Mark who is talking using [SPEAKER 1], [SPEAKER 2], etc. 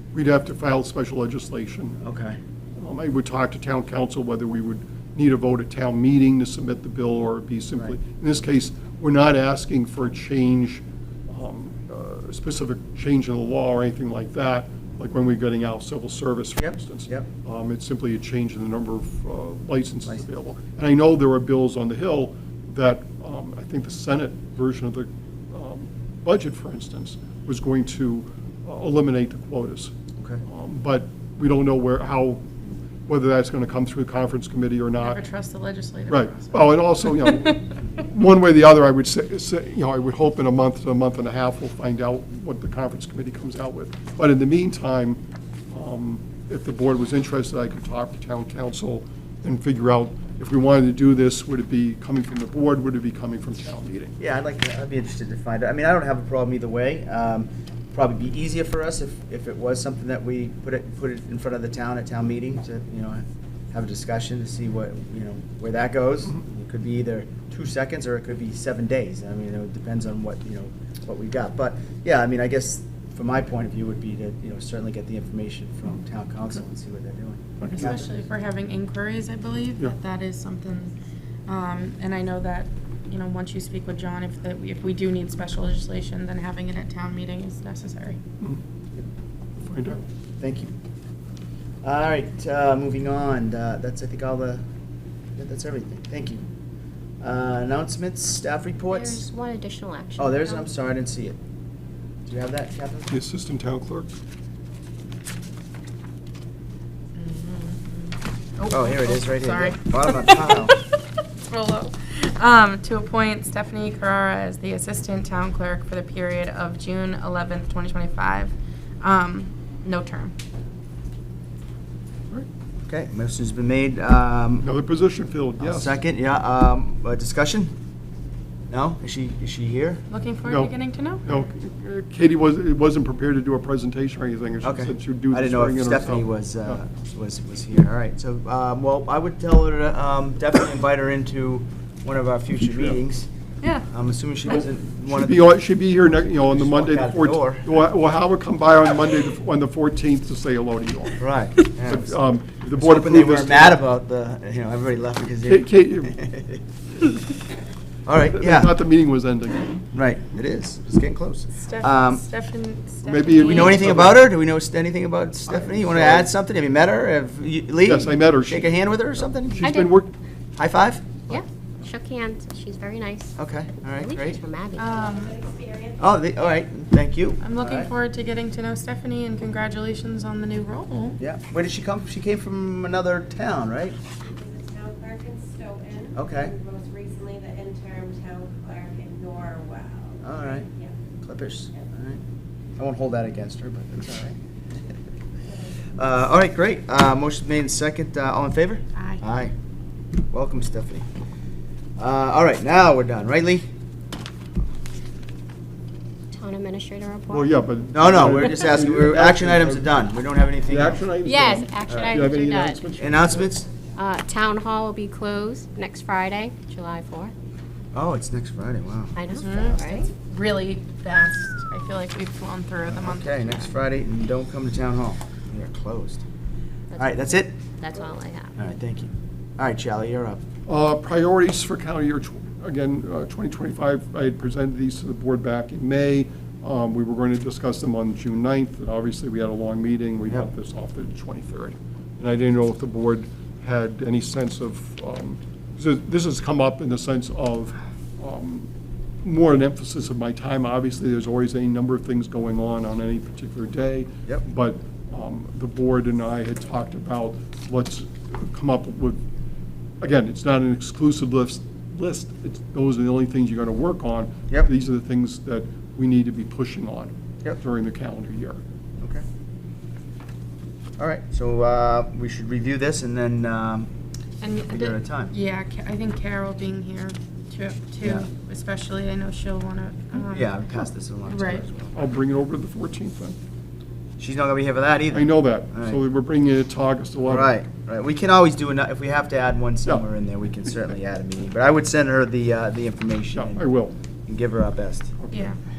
[SPEAKER 1] We'd have to file special legislation.
[SPEAKER 2] okay,
[SPEAKER 1] Um, I would talk to town council whether we would need a vote at town meeting to submit the bill or be simply,
[SPEAKER 2] Right.
[SPEAKER 1] in this case, we're not asking for a change, um, uh, specific change in the law or anything like that, like when we're getting out civil service, for
[SPEAKER 2] Yep,
[SPEAKER 1] instance.
[SPEAKER 2] yep.
[SPEAKER 1] Um, It's simply a change in the number of uh, licenses
[SPEAKER 2] License.
[SPEAKER 1] available. And I know there are bills on the Hill that, um, I think the Senate version of the um, budget, for instance, was going to uh, eliminate the quotas.
[SPEAKER 2] okay.
[SPEAKER 1] Um, But we don't know where, how, whether that's going to come through the conference committee or
[SPEAKER 3] Never
[SPEAKER 1] not.
[SPEAKER 3] trust the legislative
[SPEAKER 1] Right.
[SPEAKER 3] process.
[SPEAKER 1] Oh, and also, you know, one way or the other, I would say, say, you know, I would hope in a month to a month and a half, we'll find out what the conference committee comes out with. But in the meantime, um, if the board was interested, I could talk to town council and figure out if we wanted to do this, would it be coming from the board, would it be coming from town meeting?
[SPEAKER 2] Yeah, I'd like, to. I'd be interested to find out. I mean, I don't have a problem either way. Um, Probably be easier for us if, if it was something that we put it, put it in front of the town at town meeting to, you know, have a discussion to see what, you know, where that goes. It could be either two seconds or it could be seven days. I mean, it depends on what, you know, what we got. But, yeah, I mean, I guess from my point of view would be to, you know, certainly get the information from town council and see what they're doing.
[SPEAKER 3] Especially if we're having inquiries, I believe,
[SPEAKER 1] Yeah.
[SPEAKER 3] that that is something, um, and I know that, you know, once you speak with John, if, that if we do need special legislation, then having it at town meeting is necessary.
[SPEAKER 1] Find out.
[SPEAKER 2] Thank you. All right, uh, moving on, Uh, that's, I think, all the, that- that's everything, thank you. Uh, Announcements, staff reports?
[SPEAKER 4] There's one additional action.
[SPEAKER 2] Oh, there's,
[SPEAKER 4] item.
[SPEAKER 2] I'm sorry, I didn't see it. Do you have that,
[SPEAKER 1] The
[SPEAKER 2] Catherine?
[SPEAKER 1] assistant town clerk?
[SPEAKER 2] Oh, here it is, right here.
[SPEAKER 3] Sorry.
[SPEAKER 2] Bottom of the pile.
[SPEAKER 3] Roll up. Um, to appoint Stephanie Carrara as the assistant town clerk for the period of June eleventh, twenty twenty-five, um, no term.
[SPEAKER 2] Okay, motion's been made. Um,
[SPEAKER 1] Another position filled,
[SPEAKER 2] I'll
[SPEAKER 1] yes.
[SPEAKER 2] Second, yeah, um, uh, discussion? No, is she, is she here?
[SPEAKER 3] Looking forward
[SPEAKER 1] No.
[SPEAKER 3] to getting to know her.
[SPEAKER 1] No, Katie was, wasn't prepared to do a presentation or anything, she
[SPEAKER 2] Okay.
[SPEAKER 1] said she would do
[SPEAKER 2] I
[SPEAKER 1] this
[SPEAKER 2] didn't know
[SPEAKER 1] during it
[SPEAKER 2] if
[SPEAKER 1] herself.
[SPEAKER 2] Stephanie was, uh,
[SPEAKER 1] Yeah.
[SPEAKER 2] was, was here. All right, so, um, well, I would tell her to um, definitely invite her into one of our future
[SPEAKER 1] Future, yeah.
[SPEAKER 2] meetings.
[SPEAKER 3] Yeah.
[SPEAKER 2] I'm assuming she wasn't one
[SPEAKER 1] She'd
[SPEAKER 2] of
[SPEAKER 1] be,
[SPEAKER 2] the,
[SPEAKER 1] on- she'd be here, next- you know, on the
[SPEAKER 2] Just walk
[SPEAKER 1] Monday, the
[SPEAKER 2] out the
[SPEAKER 1] 14th. Well, well, Howard come by on Monday, the- on the 14th to say hello to you all.
[SPEAKER 2] right. yeah.
[SPEAKER 1] But, um, if the
[SPEAKER 2] I was
[SPEAKER 1] board
[SPEAKER 2] hoping they
[SPEAKER 1] approved this.
[SPEAKER 2] weren't mad about the, you know, everybody left because
[SPEAKER 1] Kate- Kate, you-
[SPEAKER 2] they. All right,
[SPEAKER 1] I
[SPEAKER 2] yeah,
[SPEAKER 1] thought the meeting was ending.
[SPEAKER 2] right, it is. It's getting close.
[SPEAKER 3] Steph-
[SPEAKER 2] Um,
[SPEAKER 3] Stephan- Stephanie.
[SPEAKER 1] maybe
[SPEAKER 2] Do we know anything about her? Do we know s- anything about Stephanie? You want to add something? Have you met her? Have you, Lee?
[SPEAKER 1] Yes, I met her.
[SPEAKER 2] Shake a hand with her or something?
[SPEAKER 1] She's
[SPEAKER 4] did.
[SPEAKER 1] been work,
[SPEAKER 2] High five?
[SPEAKER 4] Yeah, shook hands, she's very nice.
[SPEAKER 2] Okay, all
[SPEAKER 4] I
[SPEAKER 2] right,
[SPEAKER 4] believe she's
[SPEAKER 2] great.
[SPEAKER 4] from Abbey.
[SPEAKER 1] Uh,
[SPEAKER 3] Um,
[SPEAKER 2] Oh, the- all right, thank you.
[SPEAKER 3] I'm
[SPEAKER 2] All
[SPEAKER 3] looking
[SPEAKER 2] right.
[SPEAKER 3] forward to getting to know Stephanie and congratulations on the new role.
[SPEAKER 2] Yeah, where did she come? She came from another town, right?
[SPEAKER 5] The town clerk in Stoughton.
[SPEAKER 2] Okay.
[SPEAKER 5] and Most recently, the interim town clerk in Norwell.
[SPEAKER 2] All right,
[SPEAKER 5] Yeah.
[SPEAKER 2] Clippers, all right. I won't hold that against her, but that's all right. Uh, all right, great. Uh, motion made and second. Uh, all in favor?
[SPEAKER 3] Aye.
[SPEAKER 2] Aye. Welcome, Stephanie. Uh, all right, now we're done, right, Lee?
[SPEAKER 4] Town administrator report.
[SPEAKER 1] well, yeah, but.
[SPEAKER 2] No, no, we're just asking, we're, action items are done. We don't have anything
[SPEAKER 1] The
[SPEAKER 2] else.
[SPEAKER 1] action items?
[SPEAKER 4] Yes,
[SPEAKER 1] done.
[SPEAKER 4] action
[SPEAKER 1] Do you
[SPEAKER 4] items
[SPEAKER 1] have
[SPEAKER 4] are
[SPEAKER 1] any
[SPEAKER 4] done.
[SPEAKER 1] announcements?
[SPEAKER 2] Announcements?
[SPEAKER 4] Uh, Town hall will be closed next Friday, July 4th.
[SPEAKER 2] Oh, it's next Friday, wow.
[SPEAKER 4] I know,
[SPEAKER 3] Mhm.
[SPEAKER 2] Mm-hmm.
[SPEAKER 4] right?
[SPEAKER 3] Really fast. I feel like we've flown through the month. of
[SPEAKER 2] Okay, next
[SPEAKER 3] July.
[SPEAKER 2] Friday, and don't come to town hall. We are closed. All right, that's it?
[SPEAKER 4] That's all I have.
[SPEAKER 2] All right, thank you. All right, Charlie, you're up.
[SPEAKER 1] Uh, Priorities for county year, tw- again, uh, 2025, I had presented these to the board back in May. Um, We were going to discuss them on June 9th, and obviously, we had a long meeting. We got
[SPEAKER 2] Yep.
[SPEAKER 1] this off the 23rd. And I didn't know if the board had any sense of, um, so this has come up in the sense of um, more an emphasis of my time. Obviously, there's always a number of things going on on any particular day.
[SPEAKER 2] Yep.
[SPEAKER 1] But um, the board and I had talked about, let's come up with again, it's not an exclusive list, list, it's, those are the only things you're gonna work on.
[SPEAKER 2] Yep.
[SPEAKER 1] These are the things that we need to be pushing on
[SPEAKER 2] Yep.
[SPEAKER 1] during the calendar year.
[SPEAKER 2] Okay. All right, so uh, we should review this and then, um,
[SPEAKER 3] And
[SPEAKER 2] We got a time.
[SPEAKER 3] Yeah, Ca- I think Carol being here too, too,
[SPEAKER 2] Yeah.
[SPEAKER 3] especially, I know she'll wanna, um.
[SPEAKER 2] yeah, I'll pass this along to her
[SPEAKER 3] Right.
[SPEAKER 2] as well.
[SPEAKER 1] I'll bring it over to the 14th then.
[SPEAKER 2] She's not gonna be here for that either.
[SPEAKER 1] I know that,
[SPEAKER 2] All right.
[SPEAKER 1] so we're bringing it to August 11th.
[SPEAKER 2] Right, right. We can always do, ano- if we have to add one somewhere in there, we can certainly add a meeting. But I would send her the, uh, the
[SPEAKER 1] Yeah,
[SPEAKER 2] information.
[SPEAKER 1] I will.
[SPEAKER 2] And give her our best.
[SPEAKER 3] Yeah.